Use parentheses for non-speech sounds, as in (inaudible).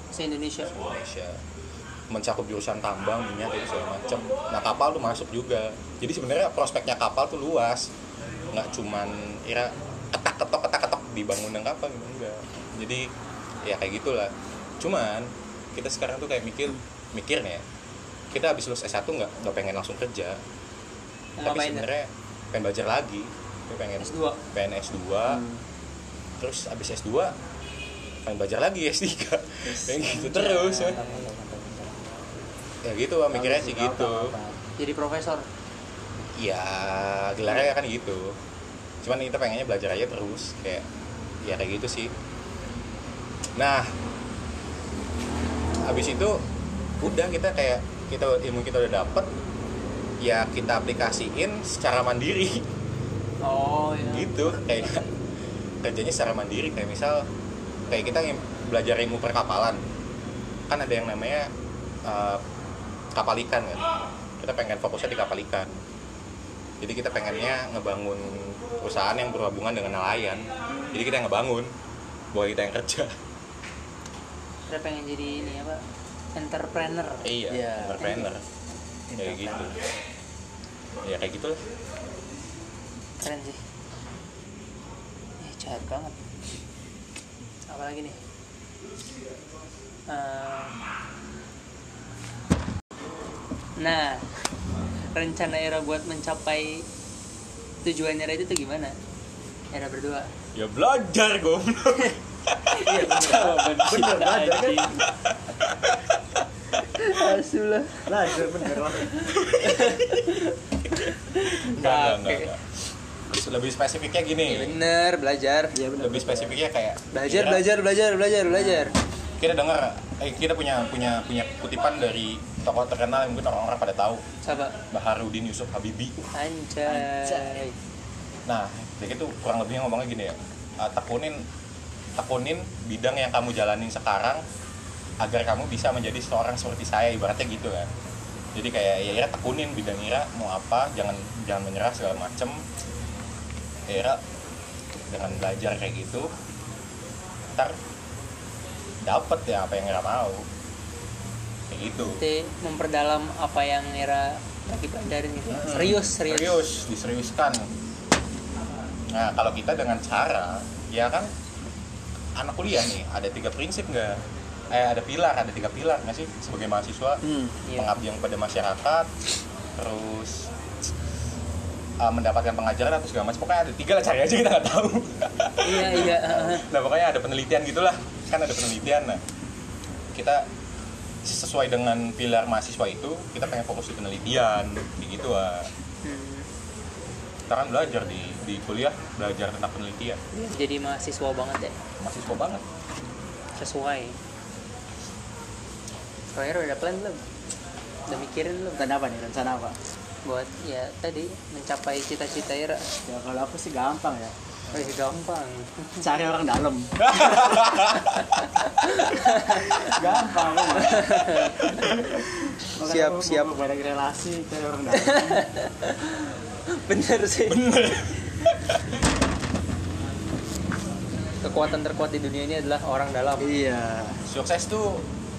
Se Indonesia. Indonesia mencakup jurusan tambang minyak itu segala macam nah kapal tuh masuk juga jadi sebenarnya prospeknya kapal tuh luas nggak cuman kira ketak ketok ketak ketok di bangunan kapal gitu enggak jadi ya kayak gitulah cuman kita sekarang tuh kayak mikir mikirnya kita habis lulus S1 nggak nggak pengen langsung kerja Mau Ngapain? tapi ya? sebenarnya ya. pengen belajar lagi Kita pengen S2. pengen S2 Hmm. terus habis S2 pengen belajar lagi S3 pengen gitu terus Ya, ya. mantap, mantap, mantap, mantap. ya gitu lah, mikirnya sih Mantap, gitu mantap, mantap. Jadi profesor. ya gelarnya kan gitu cuman kita pengennya belajar aja terus kayak ya kayak gitu sih nah habis itu udah kita kayak kita ilmu kita udah dapet ya kita aplikasiin secara mandiri Oh iya. gitu kayak (laughs) kerjanya secara mandiri kayak misal kayak kita yang belajar ilmu perkapalan kan ada yang namanya eh, kapal ikan kan kita pengen fokusnya di kapal ikan jadi kita pengennya ngebangun perusahaan yang berhubungan dengan nelayan jadi kita yang ngebangun bukan kita yang kerja Saya pengen jadi ini apa? Entrepreneur. iya Iya. entrepreneur kayak Mantap. gitu ya kayak gitu lah Keren sih. Eh jahat banget. Apalagi nih? Eh, Nah, rencana Era buat mencapai tujuan Era itu tuh gimana? Era berdua. ya belajar goblok (laughs) (laughs) Iya, jawaban Bener, belajar kan? Asulah. Lah, Jul, bener lah. enggak enggak, enggak, Oke. enggak. lebih spesifiknya gini Bener, belajar. Iya bener. lebih spesifiknya kayak Belajar, Iya. kita- belajar, belajar, belajar, belajar. kita dengar eh, kita punya punya punya kutipan dari tokoh terkenal yang mungkin orang-orang pada tahu Coba. Baharudin Yusuf Habibie Anjay. nah jadi itu kurang lebihnya ngomongnya gini ya eh, tekunin tekunin bidang yang kamu jalanin sekarang agar kamu bisa menjadi seorang seperti saya ibaratnya gitu kan jadi kayak ya Ira tekunin bidang Ira mau apa jangan jangan menyerah segala macem ya, Ira dengan belajar kayak gitu ntar dapet ya apa yang Ira mau kayak gitu Nanti memperdalam apa yang Era lagi pelajarin gitu. Mm-mm. Serius, serius. diseriuskan nah kalau kita dengan cara ya kan anak kuliah nih ada tiga prinsip nggak eh ada pilar ada tiga pilar nggak sih sebagai mahasiswa Hmm. Iya. pengabdian kepada masyarakat terus eh, mendapatkan pengajaran atau segala macam pokoknya ada tiga lah cari aja kita nggak tahu (laughs) Iya, (laughs) iya. heeh. nah pokoknya ada penelitian gitulah kan ada penelitian nah kita sesuai dengan pilar mahasiswa itu kita pengen fokus di penelitian kayak gitu ah Hmm. kita kan belajar di di kuliah belajar tentang penelitian Jadi mahasiswa banget ya. mahasiswa banget Sesuai. Kalau Hera udah plan belum? Udah mikirin belum? rencana apa nih rencana apa Buat ya tadi mencapai cita-cita Hera ya kalau aku sih gampang ya Eh, gampang. (laughs) cari orang dalam gampang (laughs) kan? Makanya Siap, aku siap. memperbaiki relasi cari orang dalam Bener sih. Kekuatan terkuat di dunia ini adalah orang dalam. iya (laughs) sukses tuh